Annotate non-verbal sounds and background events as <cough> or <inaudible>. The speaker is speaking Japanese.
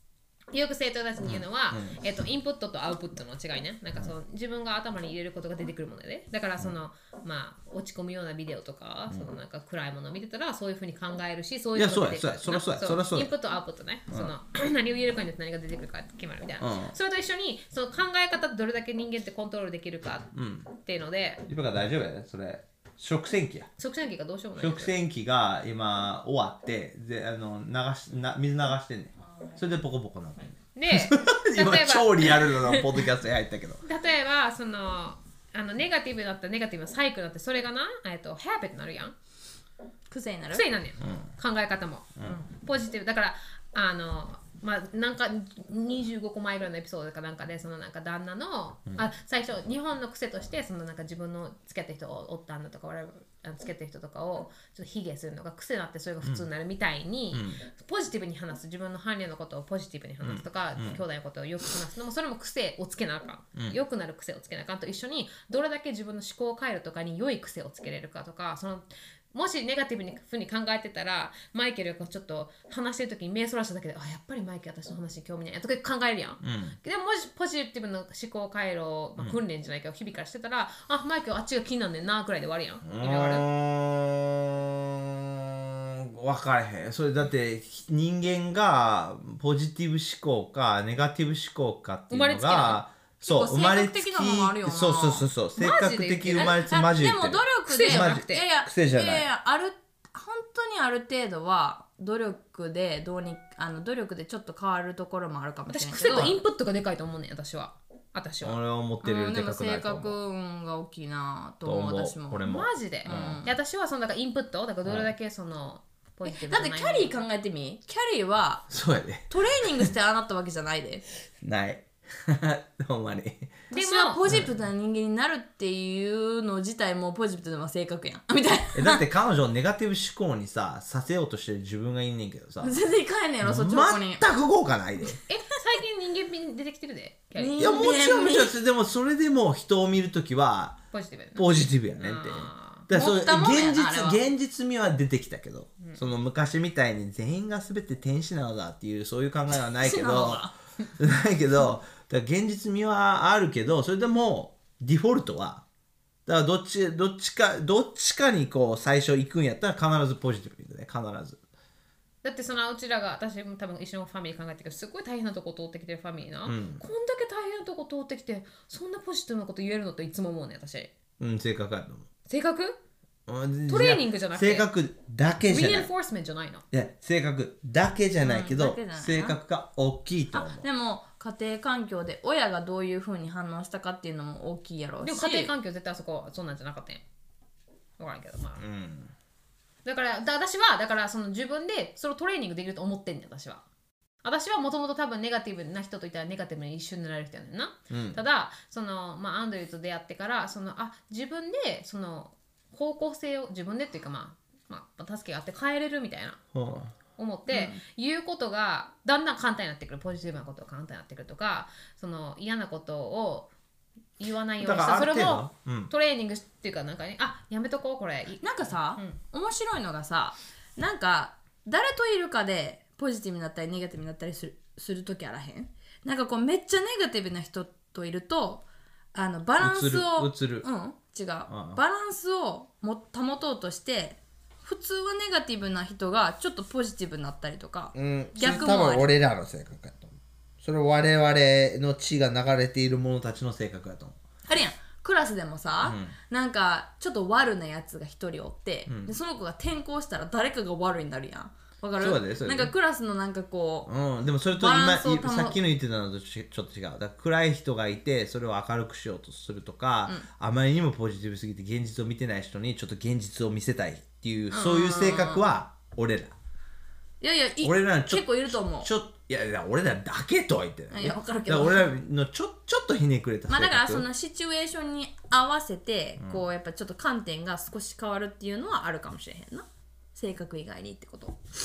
うよく生徒たちに言うのは、えっと、インプットとアウトプットの違いねなんかそう自分が頭に入れることが出てくるものやでだからその、まあ落ち込むようなビデオとか,、そのなんか暗いものを見てたらそういうふうに考えるしそういういやそうや出てくるそうやそらそうやなそらそうやインプットアウトプットね、その <clears throat> 何を入れるかによって何が出てくるか決まるみたいな、うんそれと一緒にその考え方どれだけ人間ってコントロールできるかっていうので、今から大丈夫やねそれ食洗機や食洗機がどうしようもない食洗機が今終わってであの流しな水流してんねんそれでポコポコなってんねでん例えば <laughs> 今超リアルなポッドキャストに入ったけど例えばそのあのネガティブだったらネガティブのサイクルだってそれがな、えっと、ハーベットになるやん癖になる癖になんねん、考え方も、ポジティブだからあのまあなんか25個前ぐらいのエピソードかなんかでそのなんか旦那の、あ最初日本の癖としてそのなんか自分のつけた人をおったんだとか whatever あのつけた人とかをちょっと卑下するのが癖になってそれが普通になるみたいに、ポジティブに話す自分の伴侶のことをポジティブに話すとか、兄弟のことをよく話すのもそれも癖をつけなあかん、良くなる癖をつけなあかんと一緒にどれだけ自分の思考回路とかに良い癖をつけれるかとかそのもしネガティブにふうに考えてたらマイケルがちょっと話してる時に目そらしただけであやっぱりマイケル私の話に興味ないとか考えるやん、でももしポジティブな思考回路を、まあ、訓練じゃないけど日々からしてたら、あマイケルあっちが気になんねんなくらいで終わるやん、う意味わかるーん分かれへんそれだって人間がポジティブ思考かネガティブ思考かっていうの生まれつきながそう結構生まれつき性格的なのもあるよなそうそうそうそう性マ格ジで言って的る生まれつきマジでで言っもて努る力で癖じゃなくていやいや癖じゃないややある本当にある程度は努力でどうにあの努力でちょっと変わるところもあるかもしれ私ないけ癖どとインプットがでかいと思うねん私は私は俺は思ってるようん、りででもかくな性ると思格う運が大きいなとと思思うう私も俺もマジで、うんで私はそのだからインプットだからどれだけその、ポジティブだってキャリーか考えてみキャリーはそうやでトレーニングしてああなったわけじゃないでない <laughs> ほんまにで私はもポジティブな人間になるっていうの自体もポジティブな性格やんみたいえだって <laughs> 彼女をネガティブ思考にささせようとしてる自分がいんねんけどさな全然いかへんねやろそっちの方に全く豪華ないでえ最近人間味出てきてるでキャリーねいやもちろんもちろんでもそれでも人を見るときはポジティブやなポジティブやねんってあだからそれ持ったもんやな現あれは実現実味は出てきたけど、その昔みたいに全員が全て天使なのだっていうそういう考えはないけ天使なのどだないけどだから現実味はあるけどそれでもデフォルトはだからどっちどっちかどっちかにこう最初行くんやったら必ずポジティブだね必ずだってそのうちらが私も多分一緒のファミリー考えてるけどすごい大変なとこ通ってきてるファミリーな、こんだけ大変なとこ通ってきてそんなポジティブなこと言えるのっていつも思うね私うん正確だと思う性格うんトレーニングじゃなくて性格だけじゃない reinforcement じゃないのいや性格だけじゃないけうんどだ、けじゃないな性格が大きいと思うあでも家庭環境で親がどういうふうに反応したかっていうのも大きいやろうしでも家庭環境絶対あそこそんなんじゃなかったんや分からんけどまあ、んだからだ私はだからその自分でそれをトレーニングできると思ってんねん私は私はもともと多分ネガティブな人といたらネガティブに一瞬になれる人やねんな、ただその、まあ、アンドリューと出会ってからそのあ自分でその方向性を自分でっていうかまあ、まあ、助けがあって変えれるみたいなほう思って、言うことがだんだん簡単になってくるポジティブなことが簡単になってくるとかその嫌なことを言わないようにしだからたあそるれ程度もうんトレーニングしっていうかなんかねあやめとこうこれいなんかさ、面白いのがさなんか誰といるかでポジティブになったりネガティブになったりするする時あらへんなんかこうめっちゃネガティブな人といるとあのバランスを映る映るうん違うあバランスをも保とうとして普通はネガティブな人がちょっとポジティブになったりとか、うん、逆逆も多あ分る俺らの性格やと思うそれ我々の血が流れている者たちの性格やと思あれやんクラスでもさ、なんかちょっと悪なやつが一人おって、でその子が転校したら誰かが悪いになるやんわかるそうだよそうだなよんかクラスのなんかこう、う、うん、でもそれとバランスを保今さっきの言ってたのとちちょっと違うだから暗い人がいてそれを明るくしようとするとか、あまりにもポジティブすぎて現実を見てない人にちょっと現実を見せたいっていうそういう性格は俺らいやいや、い俺らちょ結構いると思う。ちょいやいや俺らだけとは言ってない,、いやわかるけどだから俺らのちょちょっとひねくれた性まあ格だからそのシチュエーションに合わせて、こうやっぱちょっと観点が少し変わるっていうのはあるかもしれへんな。性格以外にってこと。